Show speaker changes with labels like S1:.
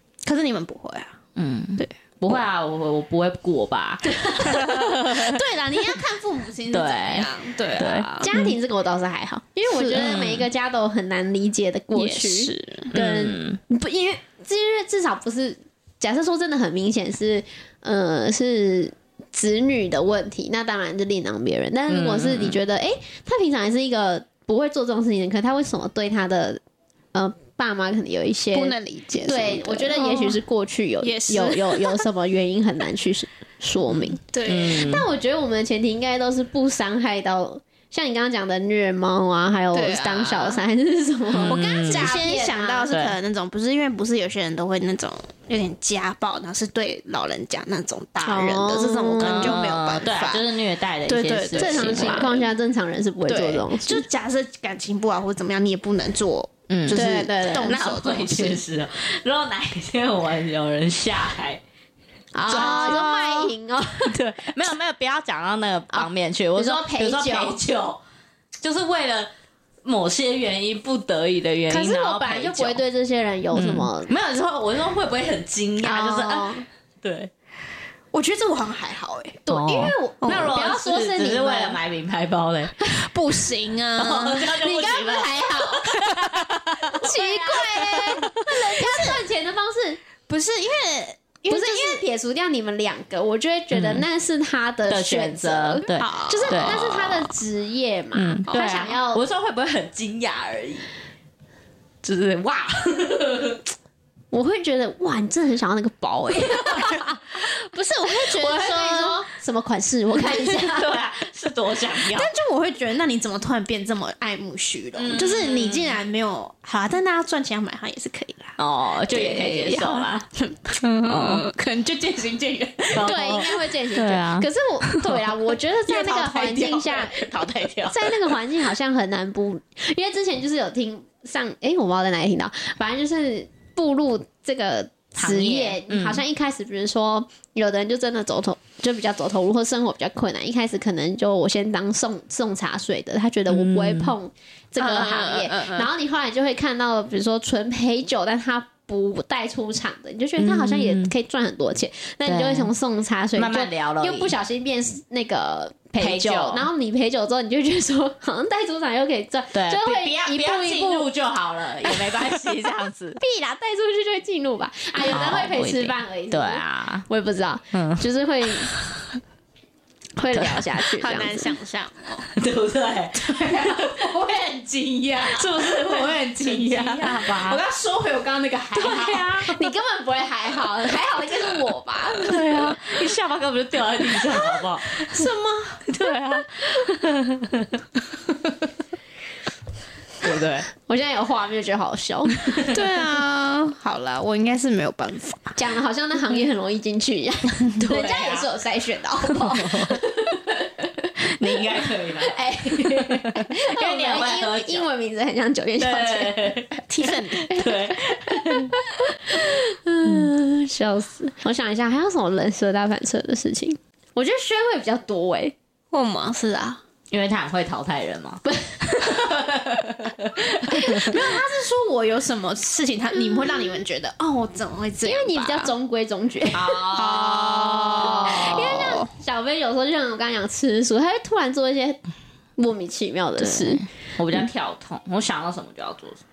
S1: 可是你们不会啊？
S2: 嗯，
S1: 对，
S2: 不会啊，我我不会过 吧？
S1: 对啦，你要看父母亲是怎
S2: 对
S1: 么样，嗯对啊，
S3: 家庭这个我倒是还好，因为我觉得每一个家都有很难理解的过
S1: 也
S3: 去，
S1: 是
S3: 跟
S2: 嗯，
S3: 不因为因为至少不是，假设说真的很明显是，呃，是子女的问题，那当然是另当别论。但是如果
S1: 嗯
S3: 是你觉得，哎、他平常也是一个不会做这种事情的人，可他为什么对他的呃爸妈可能有一些
S1: 不哦能理解。
S3: 对，我觉得也许是过去有、
S1: 也是
S3: 有有有什么原因很难去 说明。
S1: 对，
S2: 嗯
S3: 嗯但我觉得我们的前提应该都是不伤害到像你刚刚讲的虐猫啊，嗯还有
S1: 对啊
S3: 当小三还是什么，
S1: 我刚刚
S3: 诈
S1: 先
S3: 骗啊
S1: 想到是
S2: 对
S1: 可能那种，不是因为不是有些人都会那种有点家暴，然后是对老人家那种大人的、
S3: 哦
S1: 这种，我可能哦就没有办
S2: 对啊
S1: 法。，
S2: 就是虐待的一
S1: 对
S2: 些
S1: 对
S2: 事情
S3: 正常情
S2: 嘛
S3: 况下，正常人是不会做这种事。
S1: 就假设感情不好或者怎么样，你也不能做，
S2: 嗯
S1: 就是
S3: 对对对
S1: 动
S2: 那
S1: 手这
S2: 会
S1: 种
S2: 确
S1: 事。
S2: 实哦，如果哪一天我们有人下海，
S3: 啊，就卖淫哦，
S2: 对，没有没有，不要讲到那个方面去。我
S3: 你说
S2: 说，
S3: 陪
S2: 比如说
S3: 酒
S2: 陪酒，就是为了某些原因不得已的原因，
S3: 可是
S2: 然后
S3: 我本来
S2: 陪
S3: 就不会
S2: 酒
S3: 对这些人有什么
S2: 嗯。没有说，我说会不会很惊讶？就是
S3: 哦
S2: 啊，对。
S1: 我觉得这我好像还好哎、
S3: 对，因为我
S2: 那如果
S3: 哦不要说
S2: 是只
S3: 你
S2: 是为了
S3: 们，哦
S2: 买名牌包嘞，
S1: 不行啊，
S2: 这样就
S3: 你
S2: 不
S3: 刚刚
S2: 行
S3: 不是
S2: 了。
S3: 还好？奇怪欸，那人家赚钱的方式
S1: 不是因为 因
S3: 不
S1: 为
S3: 是
S1: 就是
S3: 因为撇除掉你们两个，我就会觉得那是他的
S2: 的选择，对，
S1: 好
S3: 就是
S2: 对
S3: 那是他的职业嘛，
S2: 嗯，对
S3: 他
S2: 啊
S3: 想要
S2: 我说会不会很惊讶而已，就是哇，
S3: 我会觉得哇，你真的很想要那个包哎、
S1: 不是，我会觉
S3: 我
S1: 得
S3: 会跟你
S1: 说。
S3: 说什么款式，我看一下。
S2: 对啊，是多想要。
S1: 但就我会觉得，那你怎么突然变这么爱慕虚荣？就是你竟然没有好、啊，但大家赚钱买它也是可以啦。
S2: 哦，就也可以接受啦。 哦
S1: 可能嗯就渐行渐远，
S3: 嗯哦对，应该会渐行渐
S2: 对啊
S3: 远。可是我，对 啦，我觉得 在那个环境 下，
S2: 淘汰 掉，
S3: 在那个环境好像很难不，因为之前就是有听上，哎、我不知道在哪里听到，反正就是步入这个职
S2: 行
S3: 业
S2: 业，嗯
S3: 好像一开始，比如说有的人就真的走投，就比较走投无路，或生活比较困难，一开始可能就我先当送送茶水的，他觉得我不会碰这个行业，
S1: 嗯嗯嗯嗯嗯
S3: 然后你后来就会看到，比如说纯陪酒，但他。不带出场的，你就觉得他好像也可以赚很多钱，那你就会
S2: 嗯对
S3: 从送茶水
S2: 慢慢
S3: 就
S2: 聊了
S3: 又不小心变那个陪
S2: 陪
S3: 酒，
S2: 酒
S3: 然后你陪酒之后，你就觉得说，好像带出场又可以赚，
S2: 对，
S3: 就会
S2: 不要
S3: 一
S2: 不要
S3: 步一
S2: 进
S3: 步。
S2: 入就好了，也没关系，这样子
S3: 必啦，带出去就会进入吧。啊，有
S2: 哦
S3: 的会陪吃饭而已，
S2: 对，啊，
S3: 我也不知道，
S2: 嗯，
S3: 就是会会聊下去，这
S1: 好
S3: 样
S1: 难
S3: 子。
S1: 想象。
S2: 对不对？我会很惊 讶，是不是？我会很惊讶
S1: 很惊讶
S2: 吧
S1: 我刚说回我刚刚那个还好，
S3: 对啊， 你根本不会还好，还好的应该是我吧？
S2: 对啊，你下巴根本就掉在地上，好不好？
S1: 什么？
S2: 对啊，对不对？
S3: 我现在有画面就觉得好笑，
S1: 对啊，好啦，我应该是没有办法。
S3: 讲的好像那行业很容易进去一样，
S2: 对啊
S3: 人家也是有筛选的，哦好不好？
S2: 你应该可以吧？
S3: 哎，
S2: 因为你很会喝
S3: 英英
S2: 酒。
S3: 文名字很像酒 店小姐，
S2: 对
S1: Tiffany，
S2: 对，
S3: 嗯，笑死！我想一下，还有什么人设大反射的事情？我觉得轩会比较多哎、
S1: 我吗？是啊，
S2: 因为他很会淘汰人嘛。
S1: 他是说我有什么事情，他你们会让你们觉得哦，我怎么会这
S3: 因
S1: 样
S3: 为
S1: 吧？
S3: 你比较中规中矩。
S2: 哦，
S3: 因为像小飞有时候就像我刚刚讲吃素，他会突然做一些莫名其妙的事。
S2: 我比较跳痛，我想到什么就要做什